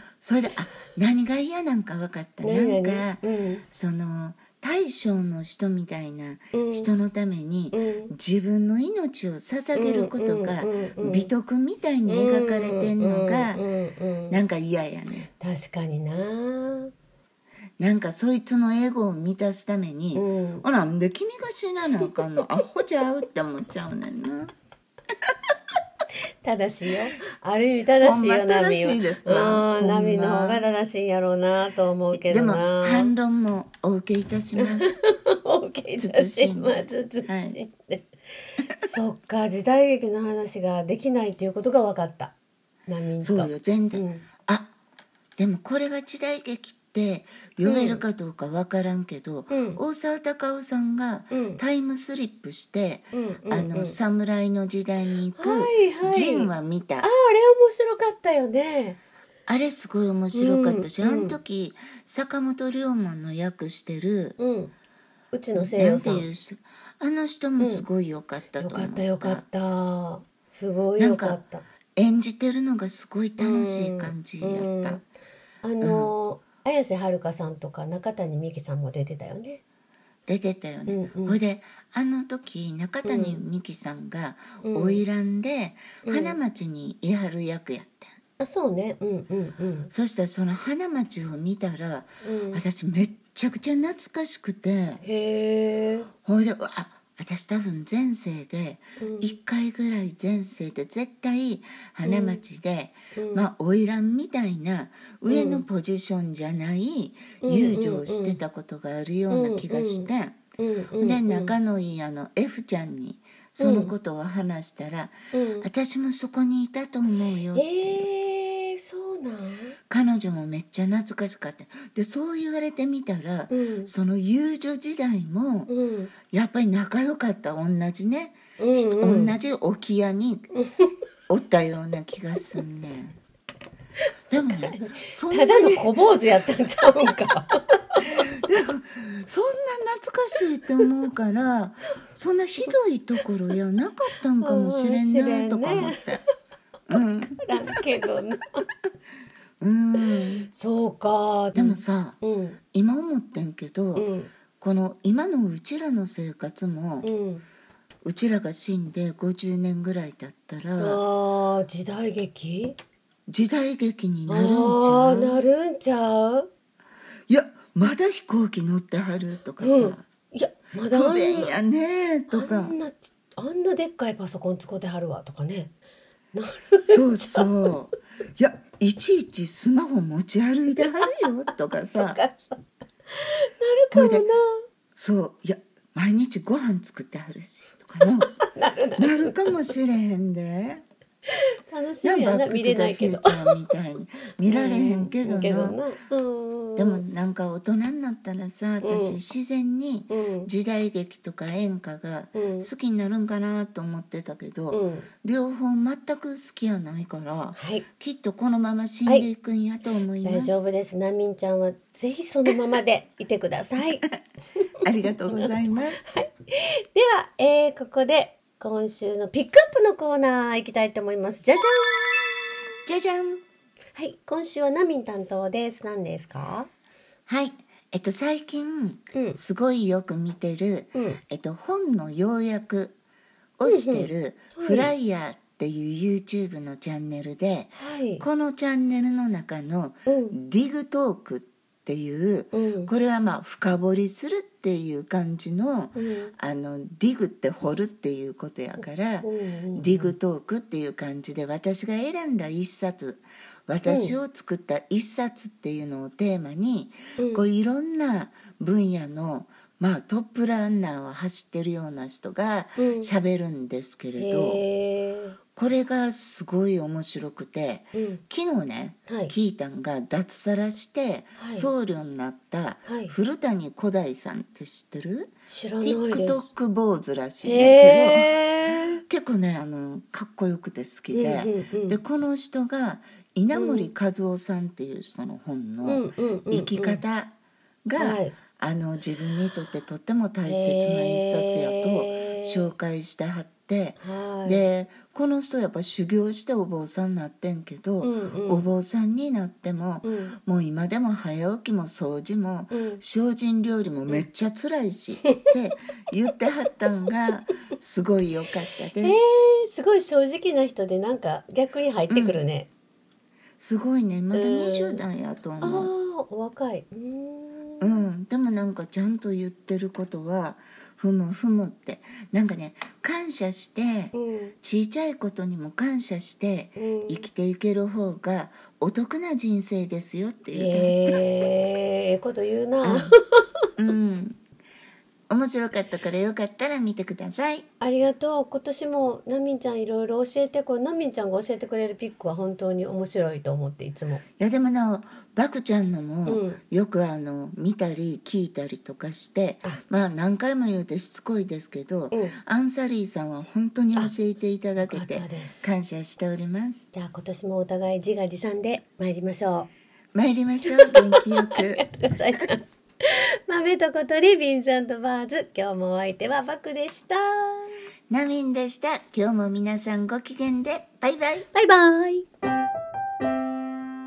それであ何が嫌なんか分かったな何ん々か、うんその大将の人みたいなうん人のために、うん自分の命を捧げることがうんうんうんうん美徳みたいに描かれてんのがうんうんうんうんなんか嫌やね確かにななんかそいつのエゴを満たすために、うんあなんで君が死ななあかんのアホちゃうって思っちゃうねんな。正しいよある意味正しいよほんナまミは正しいですかうんほんまナミの方が正しいんやろうなと思うけでどもな反論もお受けいたし ます。慎んではいそっか時代劇の話ができないっていうことが分かった波とそうよ全然、うんあでもこれは時代劇って読めるかどうかわからんけど、うん大沢たかおさんがうんタイムスリップして、うんうんうんあの侍の時代に行くはいはいジンは見た、あああれ面白かったよねあれすごい面白かったし、うんあの時坂本龍馬の役してる、うんうちの西な洋んてさんいう人あの人もすごい良かったよと思かっったた。よかったすごいなよんかかった演じてるのがすごい楽しい感じやった、うんうんあのー綾瀬はるかさんとか中谷美紀さんも出てたよね出てたよね、うんうんほいであの時中谷美紀さんが花魁で花町にいはる役やってん、あそうねうんうんうんそしたらその花町を見たら、うん私めっちゃくちゃ懐かしくてへえほいであ私多分前世でうん1回ぐらい前世で絶対花町で、まあ花魁みたいな上のポジションじゃない遊女をしてたことがあるような気がして。うんうんで仲のいいあの F ちゃんにそのことを話したら「うん私もそこにいたと思うよ」えー、そうなん彼女もめっちゃ懐かしかったでそう言われてみたら、うんその遊女時代も、うんやっぱり仲良かった同じね、うんうん同じ置屋におったような気がすんねん。でもね そんなただの小坊主やったんちゃうん かそんな懐かしいって思うからそんなひどいところやなかったんかもしれんなとか思って。うん、だけどなうん、そうかでもさ、うん今思ってんけど、うんこの今のうちらの生活も、ううんちらが死んで50年ぐらい経ったらあー時代劇時代劇にあなるんちあーゃうなるんちゃういやまだ飛行機乗ってはるとかさ、うんいやまだあ不ん便やねとなあかんなあんなでっかいパソコン使ってはるわとかねなるそうそういやいちいちスマホ持ち歩いてはるよとかさかなるかもそういや毎日ご飯作ってはるしとかの ななるななるかもしれへんで。楽しなみやんなバック・見トれゥ・ザ・ないフけュどーチャーみ たいに見られへんけどな,、けどなうんでもなんか大人になったらさ私、うん自然にうん時代劇とか演歌がうん好きになるんかなと思ってたけど、うん両方全く好きやないからはいきっとこのまま死んでいくんやと思います、大丈夫ですなみんちゃんはぜひそのままでいてくだ さいでありがとうございますは、えー、ここで今週のピックアップのコーナー行きたいと思いますじゃじじゃじゃんゃんはい今週はなみん担当です何ですかはいえっと最近、うんすごいよく見てる、うんえっと本の要約をしてるうんうんフライヤーっていう YouTube のチャンネルで、はいこのチャンネルの中のうんディグトークっていう、うんこれはまあ深掘りするっていう感じの、うんあのディグって掘るっていうことやから、うんうんディグトークっていう感じで私が選んだ一冊私を作った一冊っていうのをテーマに、こういろんな分野のまあトップランナーを走ってるような人がうん喋るんですけれど、へーこれがすごい面白くて、うん昨日ね、はい聞いたんが脱サラしてはい僧侶になったはい古谷小大さんって知ってる、知らないです TikTok 坊主らしいんだけど。へー結構ねあのかっこよくて好きで、うんうんうんでこの人が稲森和夫さんっていう人の本うんのうんうんうん生き方が、はいあの自分にとってとっても大切な一冊やへーと紹介してはって、はいでこの人やっぱ修行してお坊さんになってんけど、うんうんお坊さんになっても、うんもう今でも早起きも掃除も、うん精進料理もめっちゃ辛い しって言ってはったんがすごい良かったです。えー、すごい正直な人でなんか逆に入ってくるね、すごいねまだうん20代やと思う、ああお若いうーんうんでもなんかちゃんと言ってることはふむふむってなんかね感謝して、うんちいちゃいことにも感謝して、うん生きていける方がお得な人生ですよっていう、えー、ええこと言うな、うん面白かったからよかったら見てくださいありがとう今年もなみんちゃんいろいろ教えてこれなみんちゃんが教えてくれるピックは本当に面白いと思っていつもいやでもなバクちゃんのも、うんよくあの見たり聞いたりとかしてまあ何回も言うてしつこいですけうど、んアンサリーさんは本当に教えていただけあよてかったです感謝しておりますじゃあ今年もお互い自画自賛で参りましょう参りましょう元気よく ありがとうございます。豆と小鳥ビンザントバーズ今日もお相手はバクでした。ナミンでした今日も皆さんご機嫌でバイバイバイバイ。